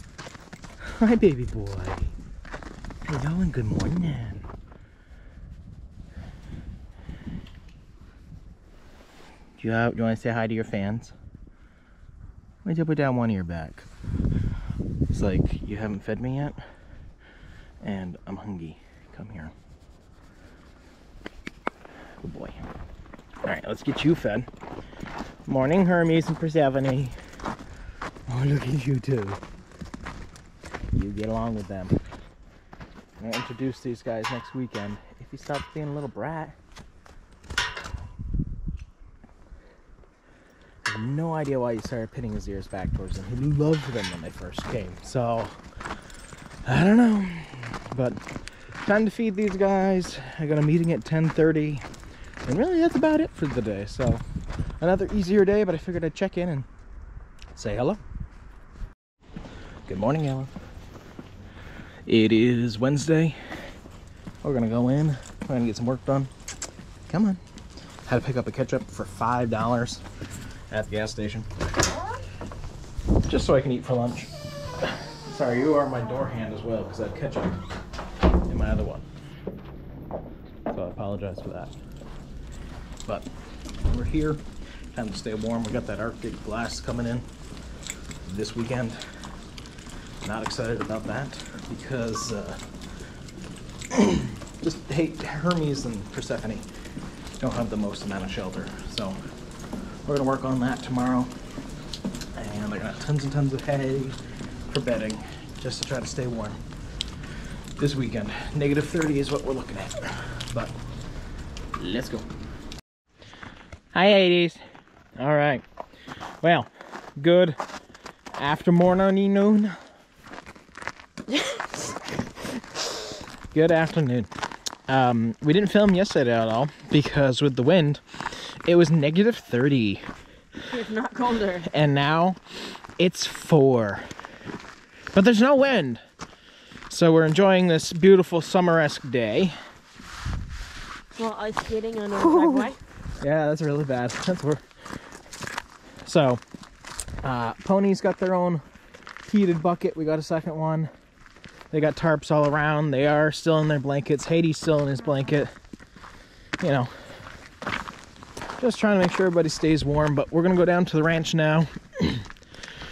Hi, baby boy. Hello and good morning. Do you, have, do you want to say hi to your fans? Wait till put down one ear back. It's like, you haven't fed me yet? And I'm hungry. Come here. Good boy. Alright, let's get you fed. Morning, Hermes and Persephone. Oh, look at you two. You get along with them. I'm gonna introduce these guys next weekend. If he stops being a little brat. I have no idea why he started pinning his ears back towards them. He loved them when they first came. So, I don't know. But, time to feed these guys. I got a meeting at 10.30. And really, that's about it for the day. So, another easier day, but I figured I'd check in and say hello. Good morning, Ella. It is Wednesday. We're gonna go in. We're gonna get some work done. Come on. Had to pick up a ketchup for five dollars at the gas station, just so I can eat for lunch. Sorry, you are my door hand as well because I have ketchup in my other one. So I apologize for that. But we're here. Time to stay warm. We got that Arctic blast coming in this weekend. Not excited about that because uh, just hate Hermes and Persephone don't have the most amount of shelter. So we're gonna work on that tomorrow. And I got tons and tons of hay for bedding just to try to stay warm. This weekend, negative 30 is what we're looking at. But let's go. Hi, Hades. All right. Well, good after morning noon. good afternoon. Um, we didn't film yesterday at all because with the wind, it was negative 30. If not colder. And now it's four. But there's no wind. So we're enjoying this beautiful summer-esque day. Well, ice skating on our driveway. Yeah, that's really bad. That's where. So, uh, ponies got their own heated bucket. We got a second one. They got tarps all around. They are still in their blankets. Hades's still in his blanket. You know, just trying to make sure everybody stays warm. But we're gonna go down to the ranch now